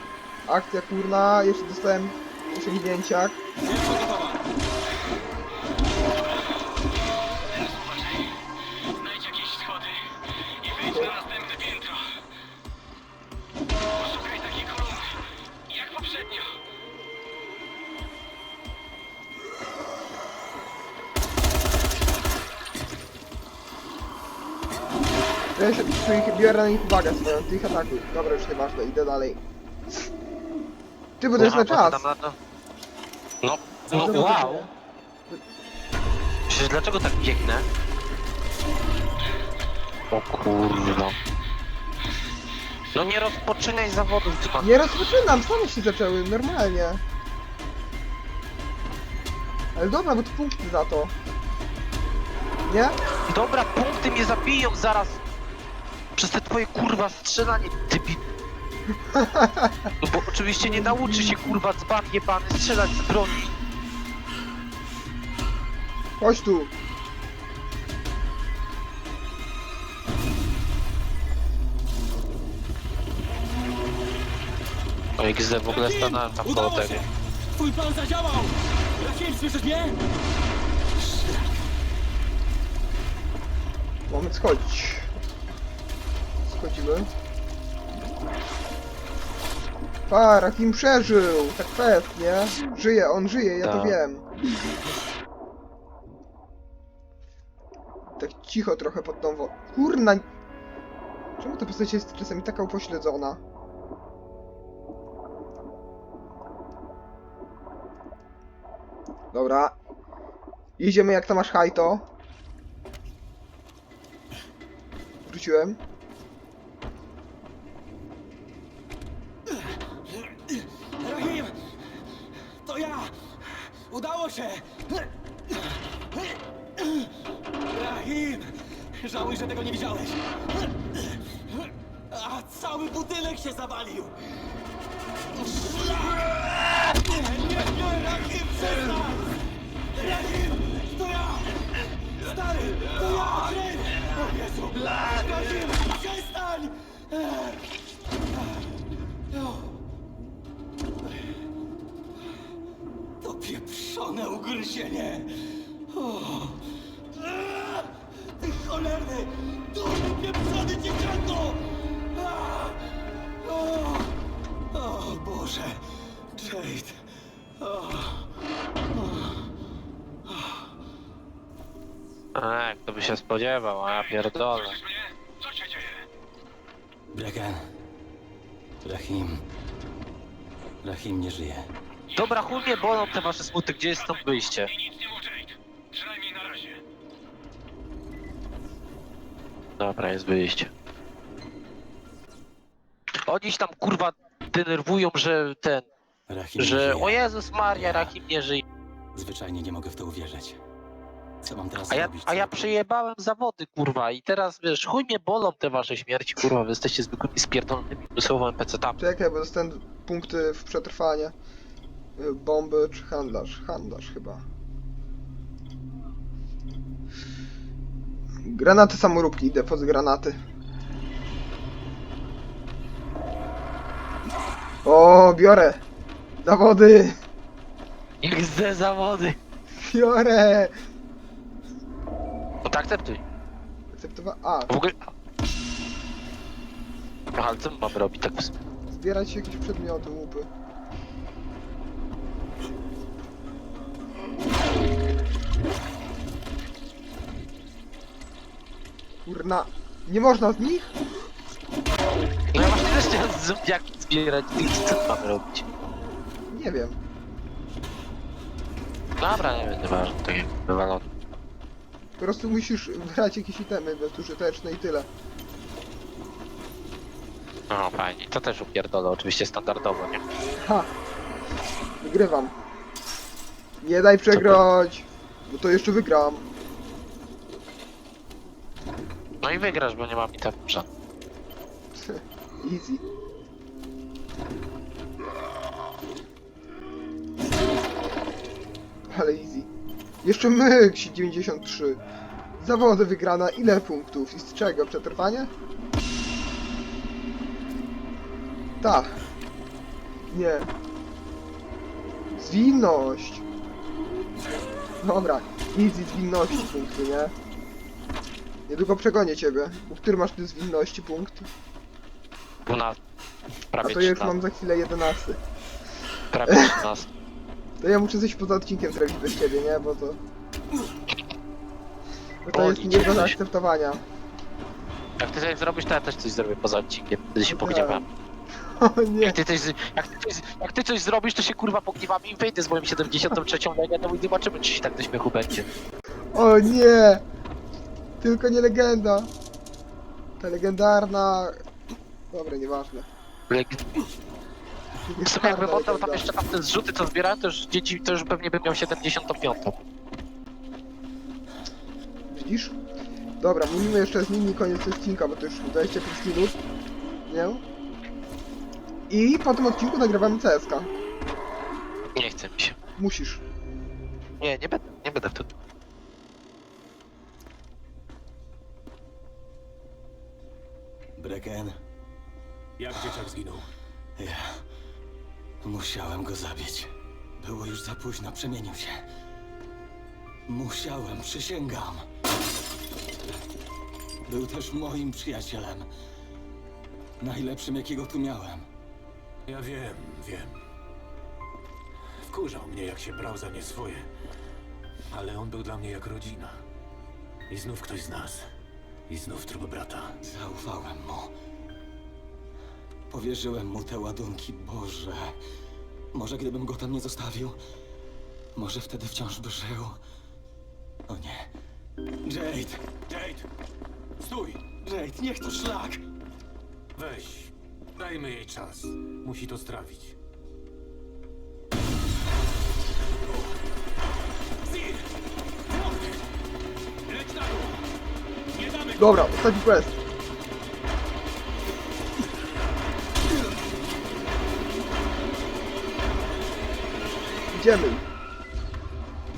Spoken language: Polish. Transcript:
Akcja kurna, jeszcze dostałem 8. Ja się ich biorę na nich uwagę swoją, ty ich atakuj. Dobra, już nieważne, idę dalej. Ty, bo to jest na czas. No, No Dobra, wow. Przecież dlaczego tak biegnę? O kurwa. No nie rozpoczynaj zawodów, dzban. Nie rozpoczynam, same się zaczęły, normalnie. Ale dobra, bo to punkty za to. Nie? Dobra, punkty mnie zabiją zaraz. Przez te twoje kurwa strzelanie, typi. No bo oczywiście nie nauczy się kurwa dzban jebany strzelać z broni. Chodź tu. O XZ w ogóle stanąłem tam koło Udało tego. się! Twój plan zadziałał! Rahim, słyszysz mnie? Mamy schodzić. Schodzimy. Pa, Rakim przeżył! Tak fest, nie? Żyje, on żyje, ja to Tak. wiem. Tak cicho trochę pod tą wodą. Kurna! Czemu ta postać jest czasami taka upośledzona? Dobra. Idziemy jak tam masz hajto. Wróciłem. Się! Rahim! Żałuj, że tego nie widziałeś! A cały budynek się zawalił! Nie, nie! Rahim, przestań! Rahim! To ja! Stary! To ja! Rahim! O Jezu! Rahim! Przestań! Pieprzone ugryzienie! O. Eee! Ty cholerny! Durny pieprzony dzieciaku! A! O. o Boże! Jade! O. A, jak to by się spodziewał, a ja pierdolę. Słyszysz mnie? Co się dzieje? Bregan. Rahim. Rahim nie żyje. Dobra, chuj mnie bolą te wasze smuty, gdzie jest stąd wyjście? I nic nie mów, Jade. Przynajmniej na razie. Dobra, jest wyjście. Oni się tam kurwa denerwują, że ten, Rahim że o Jezus Maria, Rahim nie żyje. Zwyczajnie nie mogę w to uwierzyć. Co mam teraz A ja, zrobić? a ja co? przejebałem zawody, kurwa, i teraz wiesz, chuj mnie bolą te wasze śmierci, kurwa, wy jesteście zwykłymi spierdolonymi umysłowymi pecetami. Czekaj, bo dostałem punkty w przetrwanie. Y, Bomby czy handlarz? Handlarz chyba. Granaty samoróbki, idę pod granaty. O, biorę! Zawody! XD zawody! Biorę! No tak akceptuj. Akceptowa... A, W ogóle... Aha, ale co my mamy robić tak w sumie? zbierać jakieś przedmioty, łupy. Kurna, nie można z nich? No ja właśnie też chciałem zombiaki zbierać, co my mamy robić? Nie wiem. Dobra, nie wiem, nieważne, tak jak wywalone. Po prostu musisz brać jakieś itemy bezużyteczne i tyle. No fajnie, to też upierdolę, oczywiście standardowo, nie? Ha! Wygrywam. Nie daj przegrać! Bo to jeszcze wygram. No i wygrasz, bo nie mam i tak. Easy. Ale easy. Jeszcze myk 93. Zawody wygrana. Ile punktów? I z czego? Przetrwanie? Tak. Nie. Zwinność. Dobra. Easy zwinności punkty, nie? Niedługo przegonię ciebie. U który masz ty zwinności punkt? 12. A Prawie to ja już 13. mam za chwilę 11. Prawie 13. To ja muszę coś poza odcinkiem zrobić bez ciebie, nie? Bo to... Bo to Boli jest cię nie do coś. zaakceptowania. Jak ty coś zrobisz, to ja też coś zrobię poza odcinkiem. Wtedy się No pogniewam. O nie. Jak ty, coś, jak, ty coś, jak ty coś zrobisz, to się kurwa pogniewamy i wyjdę z moim 73 legendą i zobaczymy, czy się tak do śmiechu będzie. O nie! Tylko nie legenda. Ta legendarna... Dobra, nieważne. Leg- W sumie jakbym Legendarna oddał tam legenda. jeszcze tam te zrzuty, co zbierałem, to już dzieci, to już pewnie bym miał 75. Widzisz? Dobra, mówimy jeszcze z nimi koniec odcinka, bo to już 25 minut. Nie? I po tym odcinku nagrywamy CSK. Nie chce mi się. Musisz. Nie, nie będę, nie będę wtedy. Breken, Jak dzieciak zginął? ja musiałem go zabić. Było już za późno, przemienił się. Musiałem, przysięgam. Był też moim przyjacielem. Najlepszym, jakiego tu miałem. Ja wiem, wiem. Wkurzał mnie, jak się brał za nie swoje. Ale on był dla mnie jak rodzina. I znów ktoś z nas. I znów trup brata. Zaufałem mu. Powierzyłem mu te ładunki, Boże. Może gdybym go tam nie zostawił, może wtedy wciąż by żył. O nie. Jade! Jade! Stój! Jade, niech to szlak! Weź. Dajmy jej czas. Musi to strawić. Dobra, ostatni quest. Idziemy.